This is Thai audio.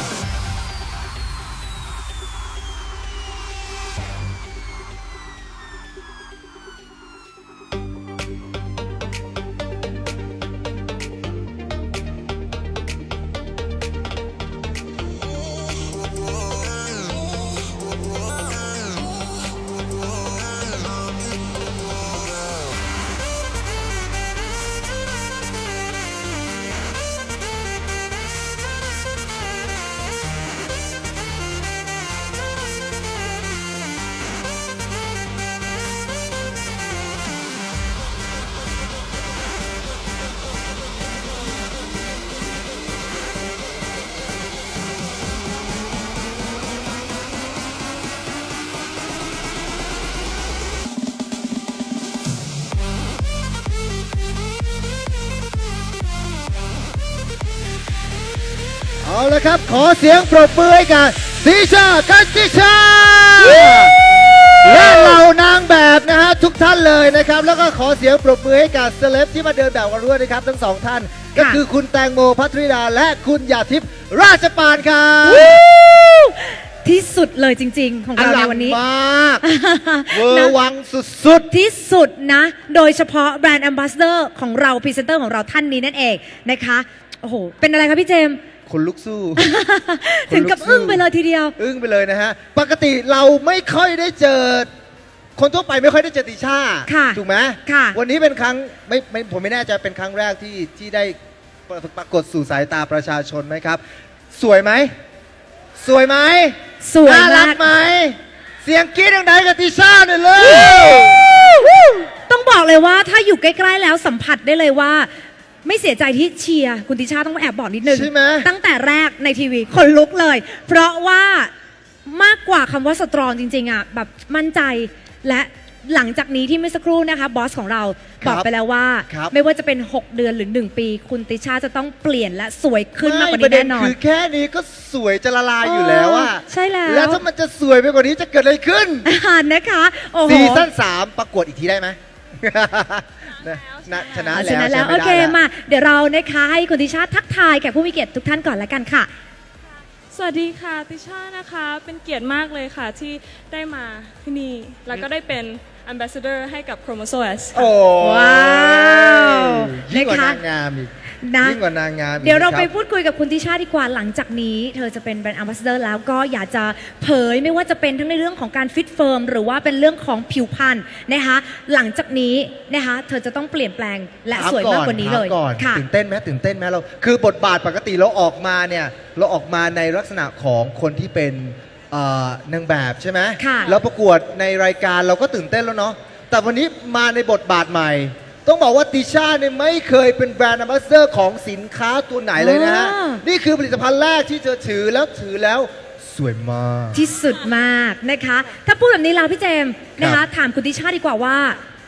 เอาละครับ ขอเสียงปรบมือให้กับติชากันติชา และเหล่านางแบบนะฮะทุกท่านเลยนะครับ แล้วก็ขอเสียงปรบมือให้กับเซเลบที่มาเดินแบบกันด้วยนะครับ ทั้งสองท่าน ก็คือคุณแตงโมพัทริดาและคุณหยาดทิพย์ราชปานครับที่สุดเลยจริง ๆ ของอเราในลังวันนี้มากเวอร์วังสุดที่สุดนะ โดยเฉพาะแบรนด์แอมบาสเดอร์ของเราพรีเซนเตอร์ของเราท่านนี้นั่นเองนะคะ โอ้โห เป็นอะไรคะพี่เจมส์ๆ คนลุกสู้ ถึงกับอึ้งไปเลยทีเดียว อึ้งไปเลยนะฮะ ปกติเราไม่ค่อยได้เจอ คนทั่วไปไม่ค่อยได้เจอติชาค่ะถูกไหมค่ะ วันนี้เป็นครั้งไม่ไม่ผมไม่แน่ใจเป็นครั้งแรกที่ที่ได้ปรปรากฏสู่สายตาประชาชนไหมครับ สวยไหม สวยไหมสวยน่ารัมากกไหม เสียงกรี๊ดดังๆกับติชาหน่อยเลยต้องบอกเลยว่าถ้าอยู่ใกล้ ๆ แล้วสัมผัสได้เลยว่า ไม่เสียใจที่เชียร์คุณติชาต้องแอบบอกนิดนึง ใช่ไหม ตั้งแต่แรกในทีวีคนลุกเลย เพราะว่ามากกว่าคำว่าสตรองจริงๆอะแบบมั่นใจและหลังจากนี้ที่เมื่อสักครู่นะคะบอสของเราครับบอกไปแล้วว่า ครับ ไม่ว่าจะเป็น 6 เดือนหรือ 1 ปี คุณติชาจะต้องเปลี่ยนและสวยขึ้นมากกว่าไม่ปนี้ระเด็นแน่นอน คือแค่นี้ก็สวยจะละลายอยู่แล้วอะเออใช่แล้ว แล้วถ้ามันจะสวยไปกว่านี้จะเกิดอะไรขึ้น อ่านนะคะ โอ้โห ซีซั่นสามประกวดอีกทีได้ไหม นะ นะชนะอะแล้วชนะแล้วใช้โอไม่ได้เคแล้วมา เดี๋ยวเรานะคะให้คุณติชาทักทายแขกผู้มีเกียรติทุกท่านก่อนละกันค่ะ สวัสดีค่ะติช่านะคะ เป็นเกียรติมากเลยค่ะที่ได้มาที่นี่ แล้วก็ได้เป็น Ambassador ให้กับ Chromosomes โอ้ว้าวยิ่งกว่านะคะนางงามอีก นะยิ่งกว่านางงามอีกเดี๋ยวเราไปคบพูดคุยกับคุณติชาดีกว่าหลังจากนี้ เธอจะเป็นแบรนด์ a อ b บ s สเดอร์แล้วก็อยากจะเผยไม่ว่าจะเป็นทั้งในเรื่องของการฟิตเฟิร์มหรือว่าเป็นเรื่องของผิวพรรณนะคะหลังจากนี้นะคะเธอจะต้องเปลี่ยนแปลงและถสวยมากกว่านี้เลยถก่อนค่ะ ตื่นเต้นไหมตื่นเต้นไหมเรา คือบทบาทปกติเราออกมาเนี่ยเราออกมาในลักษณะของคนที่เป็นเอ่อนางแบบใช่ไหมค่ะ เราประกวดในรายการเราก็ตื่นเต้นแล้วเนาะแต่วันนี้มาในบทบาทใหม่ ต้องบอกว่าติชาเนี่ยไม่เคยเป็นแบรนด์ a m b a s s a d o r ของสินค้าตัวไหนเลยนะฮะอ๋อนี่คือผลิตภัณฑ์แรกที่เธอถือแล้วถือแล้วสวยมาก ที่สุดมากนะคะ ถ้าพูดแบบนี้แล้วพี่เจมส์นะคะถามคุณติชาดีกว่าว่า